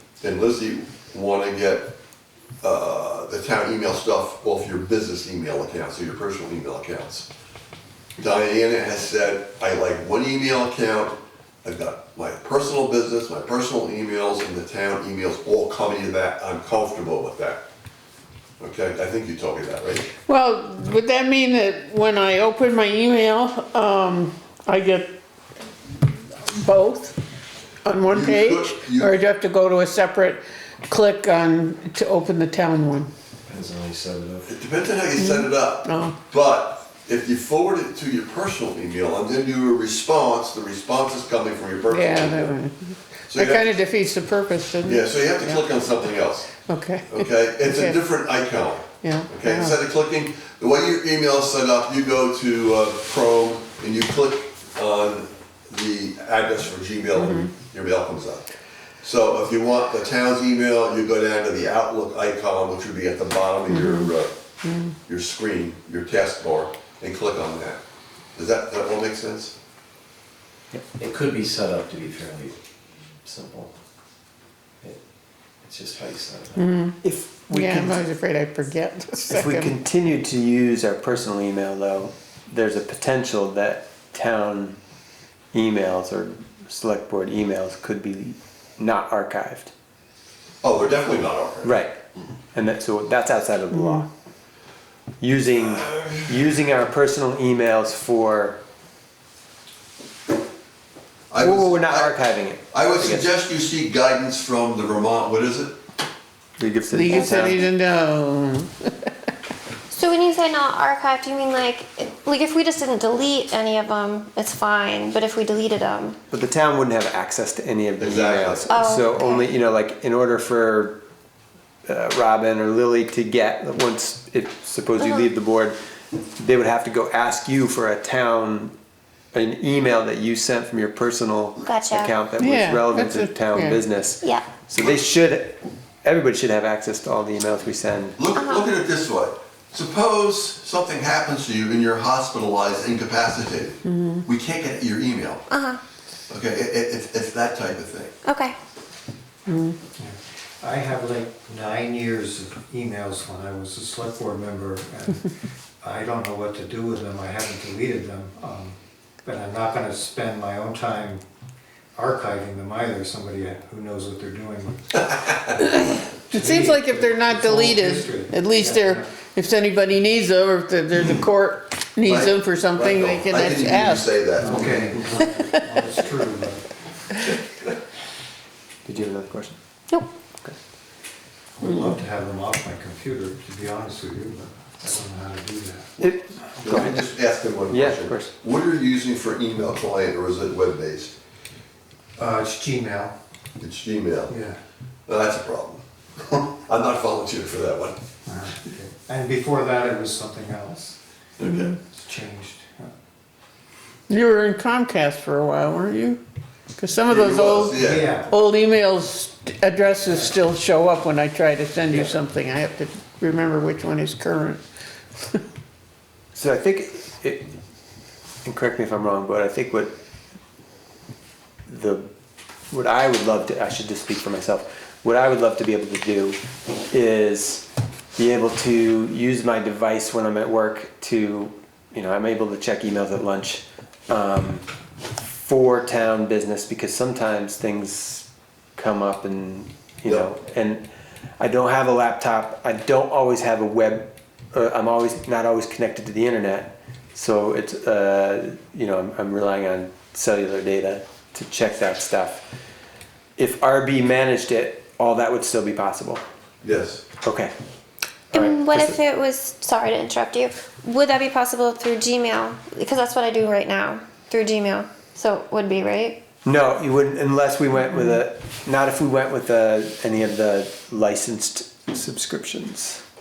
and Lizzie want to get uh, the town email stuff off your business email accounts or your personal email accounts. Diana has said, I like one email account, I've got my personal business, my personal emails, and the town emails all coming to that, I'm comfortable with that. Okay, I think you told me that, right? Well, would that mean that when I open my email, um, I get both on one You page? could- you- Or do you have to go to a separate click on, to open the town one? Depends on how you set it up. It depends on how you set it up. Oh. But if you forward it to your personal email and then do a response, the response is coming from your personal Yeah, email. that one. So That you kinda have, defeats the purpose, doesn't it? yeah, so you have to click on something else, Okay. okay? It's a Okay. different icon. Yeah. Okay, yeah. instead of clicking, the way your email is set up, you go to uh, Chrome and you click on the address for Gmail and Mm-hmm. your mail comes up. So if you want the town's email, you go down to the Outlook icon, which would be at the bottom of Mm-hmm. your, uh, your screen, your taskbar, and click on that. Does that, that all make sense? It could be set up to be fairly simple. It- It's just how you set it up. If we Yeah, I'm can, always afraid I forget the if we second. continue to use our personal email though, there's a potential that town emails or select board emails could be not archived. Oh, they're definitely not archived. Right. And that, so that's outside of the law. Mm. Using, using our personal emails for, I well, would- we're not I- archiving it. I would I guess. suggest you seek guidance from the Vermont, what is it? League of Cities Legal and Towns. Cities and Towns. So when you say not archived, you mean like, it- like if we just didn't delete any of them, it's fine. But if we deleted them, But the town wouldn't have access to any of the Exactly. emails. Oh, so okay. only, you know, like in order for uh, Robin or Lily to get, once, if, suppose Uh-huh. you leave the board, they would have to go ask you for a town, an email that you sent from your personal Gotcha. account that Yeah, was relevant to that's a- town yeah. business. yeah. So they should, everybody should have access to all the emails we send. Look, Uh-huh. look at it this way. Suppose something happens to you and you're hospitalized, incapacitated. Mm-hmm. We can't get your email. Uh-huh. Uh huh. Okay, it, it, it's, it's that type of thing. Okay. I have like nine years of emails when I was a select board member, and I don't know what to do with them, I haven't deleted them. um, But I'm not gonna spend my own time archiving them either, somebody who knows what they're doing. It seems like if they're not It's all deleted, history. at least they're, if anybody needs them, or if the- there's a court Hmm. needs Right? them for something, they Right, can I didn't ask. hear you say that. Okay, that's true, but. Did you have another question? Nope. Would love to have them off my computer, to be honest with you, but I don't know how to do that. It, go Let me ahead. just ask him one question. Yeah, of course. What are you using for email client or is it web-based? Uh, it's Gmail, It's Gmail. yeah. Well, that's a problem. I'm not volunteering for that one. Uh, okay. And before that, it was something else, Okay. it's changed. yeah. You were in Comcast for a while, weren't you? Because some of Yeah, those he was, old, Yeah. Yeah, old emails, addresses still show up when I try to send you something. I have to remember which one is current. So I think it, and correct me if I'm wrong, but I think what the, what I would love to, I should just speak for myself. What I would love to be able to do is be able to use my device when I'm at work to, you know, I'm able to check emails at lunch um, for town business because sometimes things come up and, you Yeah. know, and I don't have a laptop. I don't always have a web. Uh, I'm always not always connected to the internet, so it's uh, you know I'm, I'm relying on cellular data to check that stuff. If RB managed it, all that would still be possible. Yes. Okay. All right. And what Just- if it was? Sorry to interrupt you. Would that be possible through Gmail? Because that's what I do right now through Gmail. So it would be right. No, you wouldn't unless we went with a. Not if we went with a, any of the licensed subscriptions.